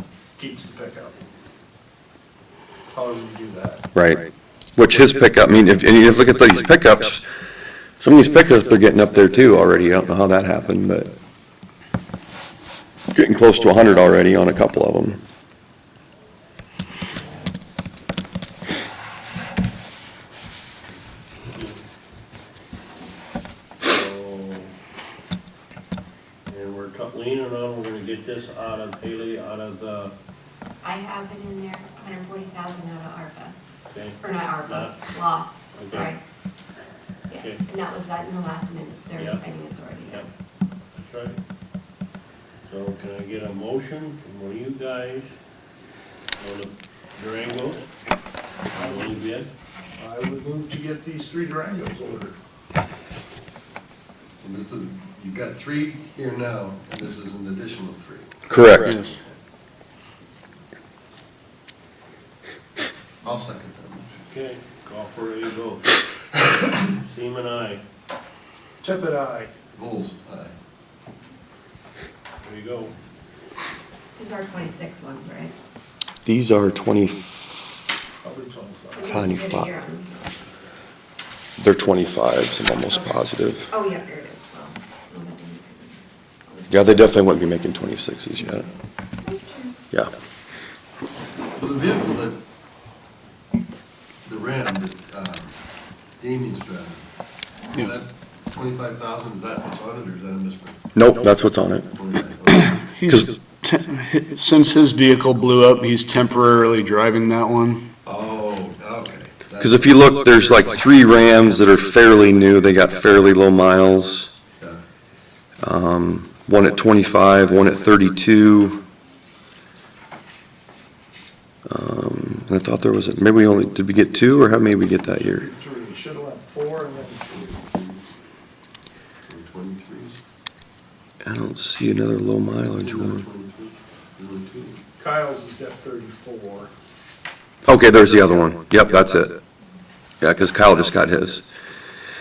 keeps the pickup. However you do that. Right. Which his pickup, I mean, if, and you look at these pickups, some of these pickups are getting up there too already, I don't know how that happened, but getting close to a hundred already on a couple of them. So, And we're cut- leaning on, we're gonna get this out of Haley, out of, uh, I have it in there, hundred forty thousand out of ARPA, okay, or not ARPA, lost, Okay. sorry. Okay. Yes, and that was that in the last amendment, their Yeah. spending authority. yeah, that's right. So can I get a motion from one of you guys on the Durango? I believe it. I would move to get these three Durangos ordered. And this is, you've got three here now, and this is an additional three. Correct. Yes. I'll second that motion. Okay, call for a vote. Seaman, aye. Tippit, aye. Vols, aye. There you go. These are twenty-six ones, right? These are twenty, Probably twenty-five. Tiny It's fuck. here on- they're twenty-fives, I'm almost positive. Oh, yeah, here it is, well. no, that didn't say that. Yeah, they definitely wouldn't be making twenty-sixes yet, yeah. So the vehicle that, the Ram that um, Damien's driving, Yeah. is that twenty-five thousand, is that what's on it, or is that a misprint? Nope, that's what's on it. 25,000. Okay. He's, te- since his vehicle blew up, he's temporarily driving that one. Oh, okay. Because if you look, there's like three Rams that are fairly new, they got fairly low miles. Yeah. Um, one at twenty-five, one at thirty-two. Um, and I thought there was, a maybe we only, did we get two, or how many we get that year? Three, should've went four and then three. Twenty-threes? I don't see another low mileage one. Twenty-two? Kyle's has got thirty-four. Okay, there's the other one. Yep, that's it. Yeah, because Kyle just got his.